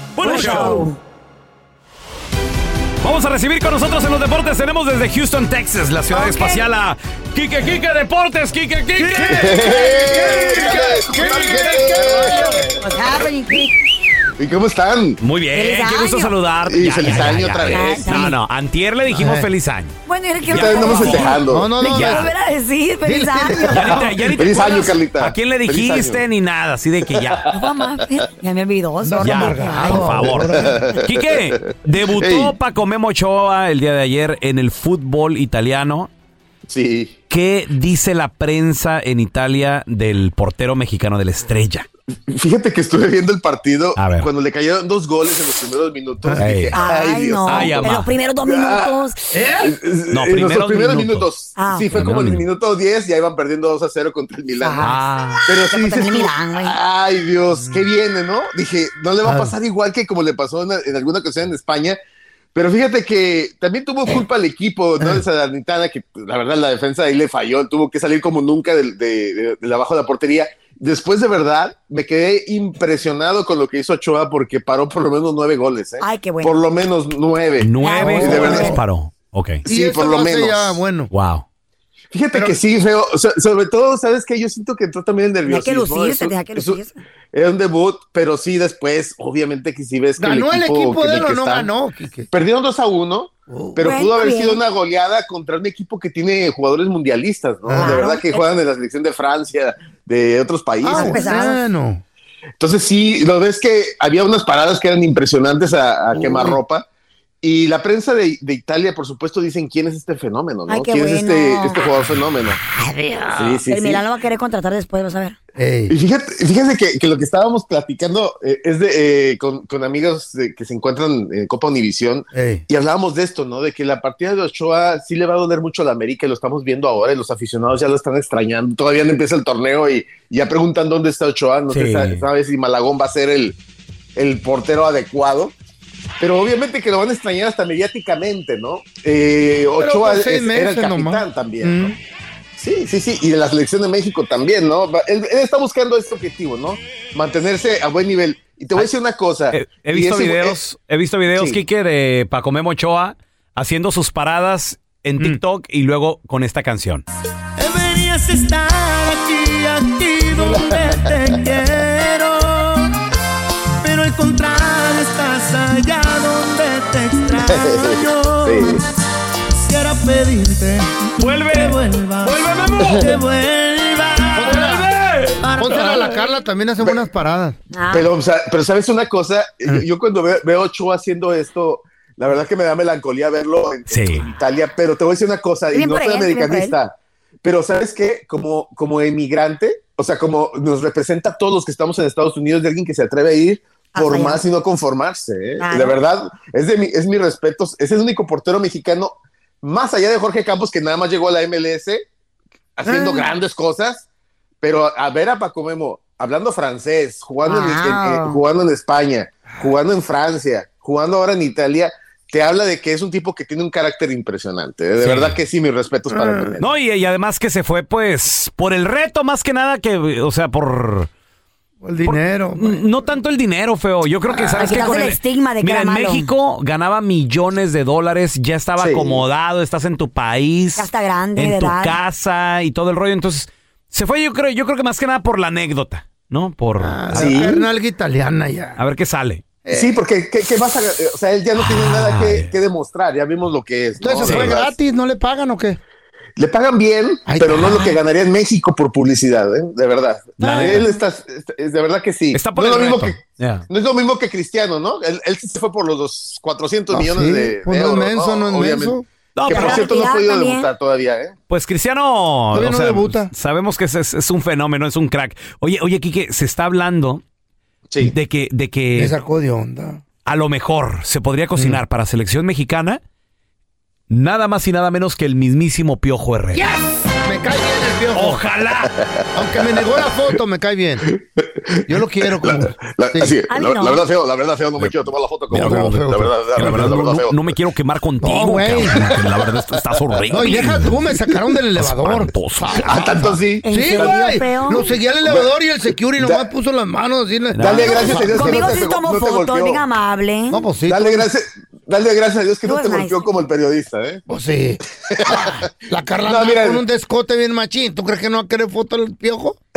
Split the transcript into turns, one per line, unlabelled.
Buen
Buen
show.
show.
Vamos a recibir con nosotros en los deportes. Tenemos desde Houston, Texas, la ciudad espacial a Kike Kike Deportes, Kike Kike.
What's happening, Kik?
¿Y cómo están?
Muy bien,
Feliz
qué gusto
año.
saludarte.
Y
Ya,
feliz
ya, ya,
año
ya,
otra
ya.
vez.
No, no, antier le dijimos
Ay.
feliz año.
Bueno, yo le quiero
Ustedes andamos
volver a-
festejando.
No, no,
Le
no.
quiero
Ya.
volver a decir feliz
Dile.
Ya
año.
ni te- ya ni te
Feliz año,
acuerdas
Carlita.
¿A quién le
Feliz
dijiste
año.
ni nada? Así de que ya.
No, mamá, ya me olvidó. sorry.
Ya,
amargado.
por favor. Quique, debutó
Ey.
Paco Memo Ochoa el día de ayer en el fútbol italiano.
Sí.
¿Qué dice la prensa en Italia del portero mexicano de la estrella?
Fíjate que estuve viendo el partido
A ver.
cuando le cayeron dos goles en los primeros minutos.
Ey.
dije,
Ay, no.
Ay,
en
amá.
los primeros dos
Ah, eh,
minutos.
No,
en
primeros
los primeros
minutos.
minutos.
Ah,
sí, fue
primeros
como en el
minutos.
minuto 10 y ahí van perdiendo 2 a 0 contra el Milán.
Ajá.
Ah,
Pero sí dices
el
tú,
Milán, güey.
ay Dios, qué viene, ¿no? Dije, no le va
Ah.
a pasar igual que como le pasó en, en alguna ocasión en España. Pero fíjate que también tuvo culpa el equipo, ¿no? De Salernitana, que pues, la verdad la defensa ahí le falló, tuvo que salir como nunca del de, de- del abajo de la portería. Después de verdad, me quedé impresionado con lo que hizo Ochoa porque paró por lo menos nueve goles, ¿eh?
Ay, qué bueno.
Por lo menos nueve.
nueve
Ah, Sí, de verdad.
goles paró. Ok.
Sí,
Y eso
por lo
hace
menos.
ya bueno.
Wow.
Fíjate
Pero-
que sí, feo. So- sobre todo, ¿sabes qué? Yo siento que entró también el
Tenía
nerviosismo.
que
Es
lucirse,
un-
tenía que
es un-
lucirse.
Era un debut, pero sí después, obviamente que si ves que
¿Ganó el Oh, equipo
que-
de él
que
o no
están-
ganó, Quique?
Perdieron 2 a 1, pero
Bueno,
pudo haber
bien.
sido una goleada contra un equipo que tiene jugadores mundialistas, ¿no?
Ah.
de verdad que
Claro.
juegan en la selección de Francia, de otros países.
Ah,
pesados.
bueno.
Entonces sí, lo ves que había unas paradas que eran impresionantes a, a quemarropa. Y la prensa de, de Italia, por supuesto, dicen quién es este fenómeno, ¿no?
Ay, qué
¿Quién es este,
bueno.
este jugador fenómeno? Sí, sí,
el
sí.
Milán lo va a querer contratar después, vas a ver.
Y
Ey.
fíjate, fíjate que, que lo que estábamos platicando eh, es de eh, con, con amigos eh, que se encuentran en Copa Univisión
Ey.
y hablábamos de esto, ¿no? De que la partida de Ochoa sí le va a doler mucho a la América y lo estamos viendo ahora y los aficionados ya lo están extrañando. Todavía no empieza el torneo y, y ya preguntan dónde está Ochoa. No
Sí.
se sa- sabe si Malagón va a ser el, el portero adecuado. Pero obviamente que lo van a extrañar hasta mediáticamente, ¿no? Eh, Ochoa
por pues, seis
es- era el
meses
capitán
nomás.
también, ¿no?
Mm.
Sí, sí, sí, y de la selección de México también, ¿no? Va- Él, él está buscando este objetivo, ¿no? Mantenerse a buen nivel. Y te voy a decir una cosa.
Ah, He, Eh, he
y
visto
ese-
videos, he visto videos,
sí.
Quique, de Paco Memo Ochoa haciendo sus paradas en TikTok y luego con esta canción.
Deberías estar aquí, aquí donde te quiero. Pero al contrario, estás allá donde te extraño.
Sí.
Quisiera pedirte que
¡Vuelve!
vuelvas.
¡Vuelve, Memo!
Que vuelvas.
¡Vuelve!
para
Pónsela a la Carla, también hace buenas paradas.
Ah,
Pero, o sea, pero sabes una cosa, yo, yo cuando veo, veo a Ochoa haciendo esto, la verdad que me da melancolía verlo en,
Sí.
en Italia, pero te voy a decir una cosa, y
Bien
no
por
soy
él, bien por él.
americanista, pero sabes que como, como emigrante, o sea, como nos representa a todos los que estamos en Estados Unidos, de alguien que se atreve a ir
Hasta
por
allá.
más y no conformarse. ¿eh?
Claro.
La verdad, es, de mi, es mi respeto, es el único portero mexicano, más allá de Jorge Campos, que nada más llegó a la MLS haciendo
Ah.
grandes cosas, pero a- a ver a Paco Memo, hablando francés, jugando, en, en-
Wow.
en- jugando en España, jugando en Francia, jugando ahora en Italia, te habla de que es un tipo que tiene un carácter impresionante. eh, De
Sí.
verdad que sí, Mm. mis respetos para él.
No, y, y además que se fue, pues, por el reto más que nada que, o sea, por...
El dinero.
N- No tanto el dinero, feo. Yo creo que sabes que
quitarse
con
el estigma de que
Mira,
era
en
malo.
México ganaba millones de dólares, ya estaba
Sí.
acomodado, estás en tu país,
Ya está grande,
en
de
tu
edad.
casa y todo el rollo. Entonces, se fue yo creo, yo creo que más que nada por la anécdota, ¿no? Por
Ah,
a,
sí.
la carnalga italiana ya.
a ver qué sale.
Sí, porque ¿qué, qué vas a, o sea, él ya no tiene nada que, que demostrar, ya vimos lo que es. ¿no?
Entonces
De
fue
verdad.
gratis, ¿no le pagan o qué?
Le pagan bien,
Ahí
pero
está.
no lo que ganaría en México por publicidad, ¿eh? de verdad.
La neta.
él está, es de verdad que sí.
Está por
no, es
el
lo mismo
reto.
que,
Ya.
no es lo mismo que Cristiano, ¿no? Él, él sí se fue por los dos- 400
Ah,
millones
sí,
de,
pues
de
no es
euros,
menso, no es
Obviamente.
menso.
No,
que
pero-
por cierto no ha
Retirar
podido
también.
debutar todavía, ¿eh?
Pues Cristiano,
Todavía no debuta.
sabemos que es, es- es un fenómeno, es un crack. Oye, oye, Quique, se está hablando
Sí.
de que, de
Me
que
sacó de onda.
a lo mejor se podría
Mm.
cocinar para selección mexicana nada más y nada menos que el mismísimo Piojo Herrera.
Me cae bien el
Oh.
piojo.
Ojalá.
Aunque me negó la foto, me cae bien. Yo lo quiero como.
La,
Sí.
así,
A mí
la-
no.
la verdad feo, la verdad feo, no me quiero tomar la foto con
Mira,
la,
feo,
verdad,
feo,
la
feo.
verdad, la
La
verdad,
verdad,
la
no,
verdad
no-
feo.
no me quiero quemar
No,
contigo,
güey.
cabrón. La verdad, esto estás horrible.
No, y deja tú, me sacaron del elevador.
Espantoso.
Ah, tanto así.
¿En
Sí,
serio,
güey.
feo?
Lo seguía al elevador y el security nomás puso las manos así. en la-
Dale eh, gracias a Dios que
Conmigo
no te,
sí
no
tomó
te
fotos,
golpeó.
bien amable.
No, pues sí.
Dale gracias, dale gracias a Dios que
Tú
no te
eres
golpeó
nice.
como el periodista, ¿eh?
Pues sí. Ah, La Carla
No,
anda
mira.
con un descote bien machín. ¿Tú crees que no va a querer foto al piojo?